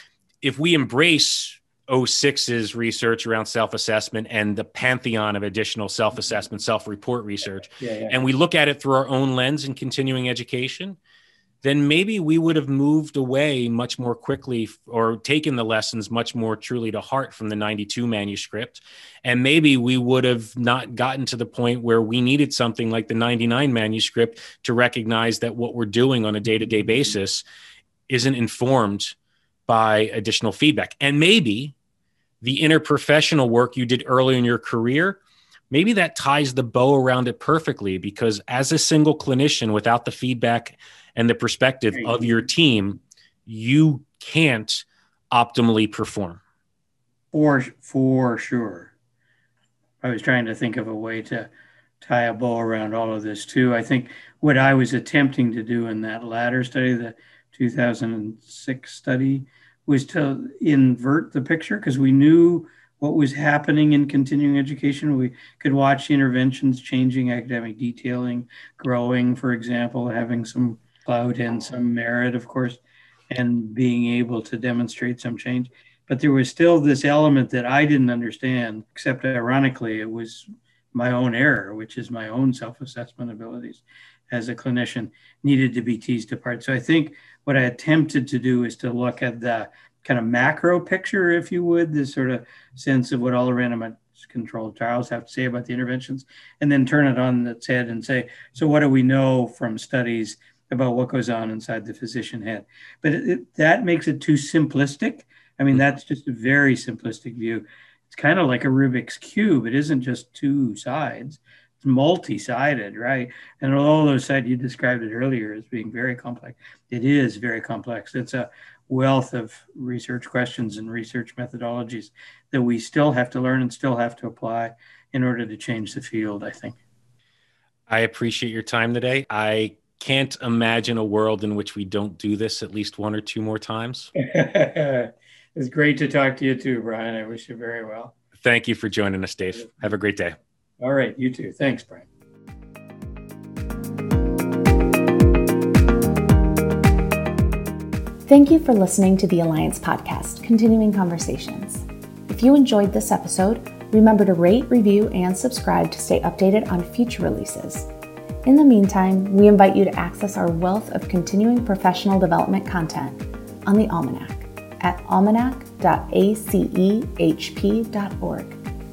if we embrace 06's research around self-assessment and the pantheon of additional self-assessment self-report research yeah, yeah. and we look at it through our own lens in continuing education then maybe we would have moved away much more quickly or taken the lessons much more truly to heart from the 92 manuscript and maybe we would have not gotten to the point where we needed something like the 99 manuscript to recognize that what we're doing on a day-to-day basis isn't informed by additional feedback. And maybe the interprofessional work you did early in your career, maybe that ties the bow around it perfectly because as a single clinician without the feedback and the perspective of your team, you can't optimally perform. For for sure. I was trying to think of a way to tie a bow around all of this too. I think what I was attempting to do in that latter study, the 2006 study, was to invert the picture because we knew what was happening in continuing education. We could watch interventions changing, academic detailing growing, for example, having some clout and some merit, of course, and being able to demonstrate some change. But there was still this element that I didn't understand, except ironically, it was my own error, which is my own self assessment abilities as a clinician, needed to be teased apart. So I think what I attempted to do is to look at the kind of macro picture, if you would, this sort of sense of what all the randomized controlled trials have to say about the interventions, and then turn it on its head and say, so what do we know from studies about what goes on inside the physician head? But it, it, that makes it too simplistic. I mean, mm-hmm. that's just a very simplistic view. It's kind of like a Rubik's cube. It isn't just two sides multi-sided, right? And although sides you described it earlier as being very complex, it is very complex. It's a wealth of research questions and research methodologies that we still have to learn and still have to apply. in order to change the field, I think. I appreciate your time today. I can't imagine a world in which we don't do this at least one or two more times. it's great to talk to you too, Brian. I wish you very well. Thank you for joining us, Dave. Have a great day. All right. You too. Thanks, Brian. Thank you for listening to the Alliance Podcast, Continuing Conversations. If you enjoyed this episode, remember to rate, review, and subscribe to stay updated on future releases. In the meantime, we invite you to access our wealth of continuing professional development content on the Almanac at almanac.acehp.org.